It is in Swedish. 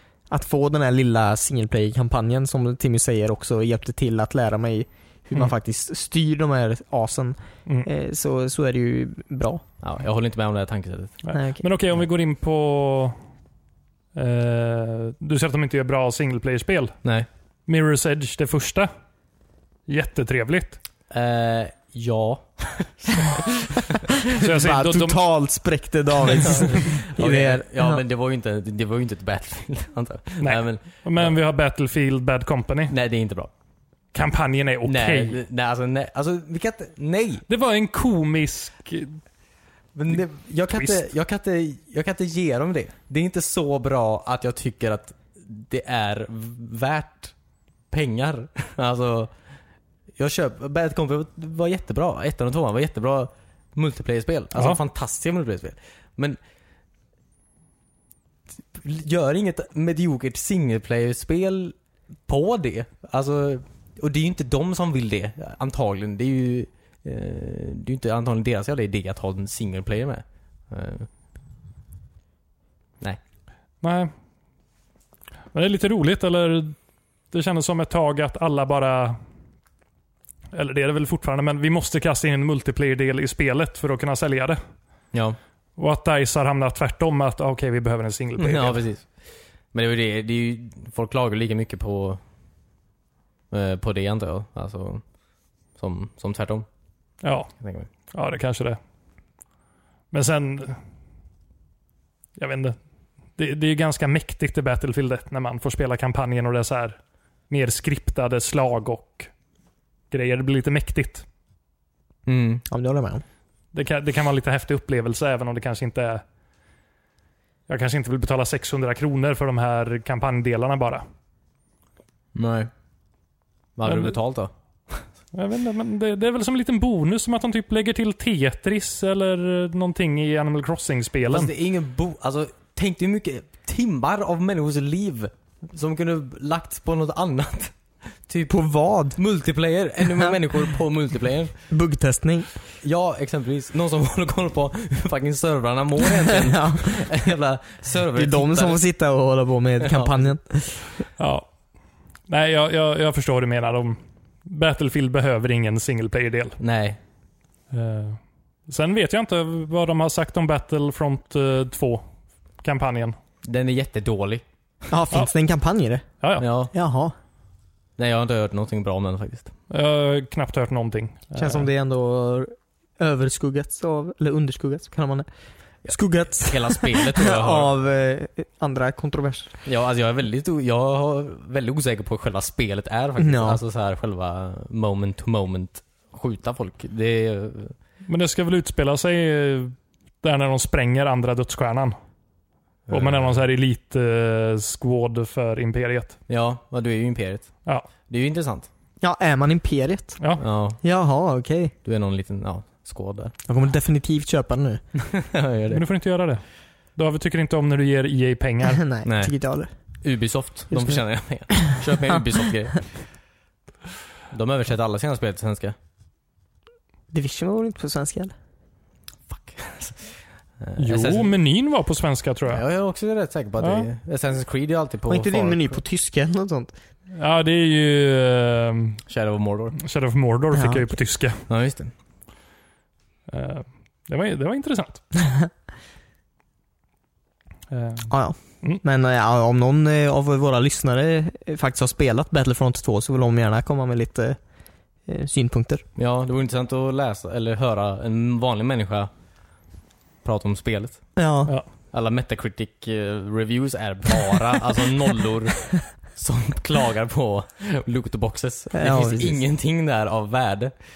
att få den här lilla single player-kampanjen som Timmy säger också hjälpte till att lära mig hur man Mm. faktiskt styr de här asen. Mm. Eh, så, så är det ju bra. Ja, jag håller inte med om det här tankesättet. Nej. Nej, okej. Men okej, om vi går in på... Eh, du säger att de inte gör bra single player-spel. Nej. Mirror's Edge, det första. Jättetrevligt. Eh, ja. Så jag säger, Bara de, de, totalt spräckte Davids idéer. Ja, men det var ju inte, det var ju inte ett Battlefield antar jag. Nej. men, men vi har Battlefield, Bad Company. nej, det är inte bra. Kampanjen är okej. Nej, nej, alltså, nej, alltså vi kan inte, nej. Det var en komisk... Men det, jag, kan inte, Twist. jag, kan inte, jag kan inte ge dem det. Det är inte så bra att jag tycker att det är värt pengar. Alltså, jag köper, Bad Company var jättebra. Ettan och tvåan var jättebra multiplayer-spel. Alltså Ja. fantastiska multiplayer-spel. Men gör inget mediokert singleplayer-spel på det. Alltså, och det är ju inte de som vill det antagligen. Det är ju eh, det är ju inte antagligen deras jävla idé att ha en single player med. Eh, Nej. Men det är lite roligt, eller? Det kändes som ett tag att alla bara... Eller det är det väl fortfarande, men vi måste kasta in en multiplayer-del i spelet för att kunna sälja det. Ja, Och att DICE har hamnat tvärtom, att ah, okej, vi behöver en single player. ja precis. Men det är ju det, det är ju, folk klagar lika mycket på eh, på det antar jag. Alltså, som, som tvärtom. ja, kan jag tänka mig. ja, det kanske det är. Men sen... Jag vet inte. Det, det är ju ganska mäktigt i Battlefield 1 när man får spela kampanjen och det är så här mer skriptade slag och grejer. Det blir lite mäktigt. Mm. Ja, men det håller jag med om. Det kan, det kan vara en lite häftig upplevelse även om det kanske inte är... Jag kanske inte vill betala 600 kronor för de här kampanjdelarna bara. Nej. Vad hade Men- du betalt då? Jag vet inte, men det, det är väl som en liten bonus som att de typ lägger till Tetris eller någonting i Animal Crossing-spelen. Fast det är ingen bo... Alltså, tänk dig hur mycket timmar av människors liv som kunde lagts på något annat. Typ På vad? multiplayer. Ännu mer människor på multiplayer. Buggtestning? Ja, exempelvis. Någon som håller koll på hur fucking servrarna mår egentligen. ja. En jävla server Det är de som får sitta och hålla på med kampanjen. Ja. Nej, jag, jag, jag förstår vad du menar. De, Battlefield behöver ingen single player-del. Nej. Eh, sen vet jag inte vad de har sagt om Battlefront eh, 2-kampanjen. Den är jättedålig. Ja, finns det en kampanj i det? Ja, ja. Ja. Jaha. Nej, jag har inte hört någonting bra om den faktiskt. Jag har knappt hört någonting. Eh, Känns som det ändå överskuggats av, eller underskuggats, kallar man det? Skuggats Hela spelet tror jag har. av eh, andra kontroverser. Ja, alltså jag är väldigt, o- jag har väldigt osäker på hur själva spelet är faktiskt. Ja. Alltså så här själva moment to moment. Skjuta folk. Det är... Men det ska väl utspela sig eh, där när de spränger andra dödsstjärnan. Och man är någon så här elitskåd för Imperiet. Ja, ja, du är ju Imperiet. Ja. Det är ju intressant. Ja, är man Imperiet? Ja. Ja, Jaha, okej. du är någon liten, ja, skåd där. Jag kommer definitivt köpa den nu. jag gör Men det. du får inte göra det. David tycker inte om när du ger EA pengar. Nej, Nej. tycker inte jag heller. Ubisoft, Just de det. förtjänar jag pengar. Köp mer Ubisoft-grejer. De översätter alla sina spel till svenska. Division var väl inte på svenska eller? Fuck. Eh, Jo, Assassin's- menyn var på svenska tror jag. Ja, jag är också rätt säker på att Ja. det är... Assassin's Creed är alltid på... Var inte din Far- meny på tyska eller något sånt? Ja, det är ju... eh, Shadow of Mordor. Shadow of Mordor fick Ja, jag ju okej. på tyska. Ja, just det. Eh, Det var, det var intressant. Eh, Ja, ja. Mm. Men eh, ja, om någon eh, av våra lyssnare eh, faktiskt har spelat Battlefront 2 så vill de gärna komma med lite eh, synpunkter. Ja, det vore intressant att läsa eller höra en vanlig människa prata om spelet. Ja. Alla Metacritic eh, reviews är bara alltså nollor som klagar på loot boxes. Det Ja, finns precis. ingenting där av värde.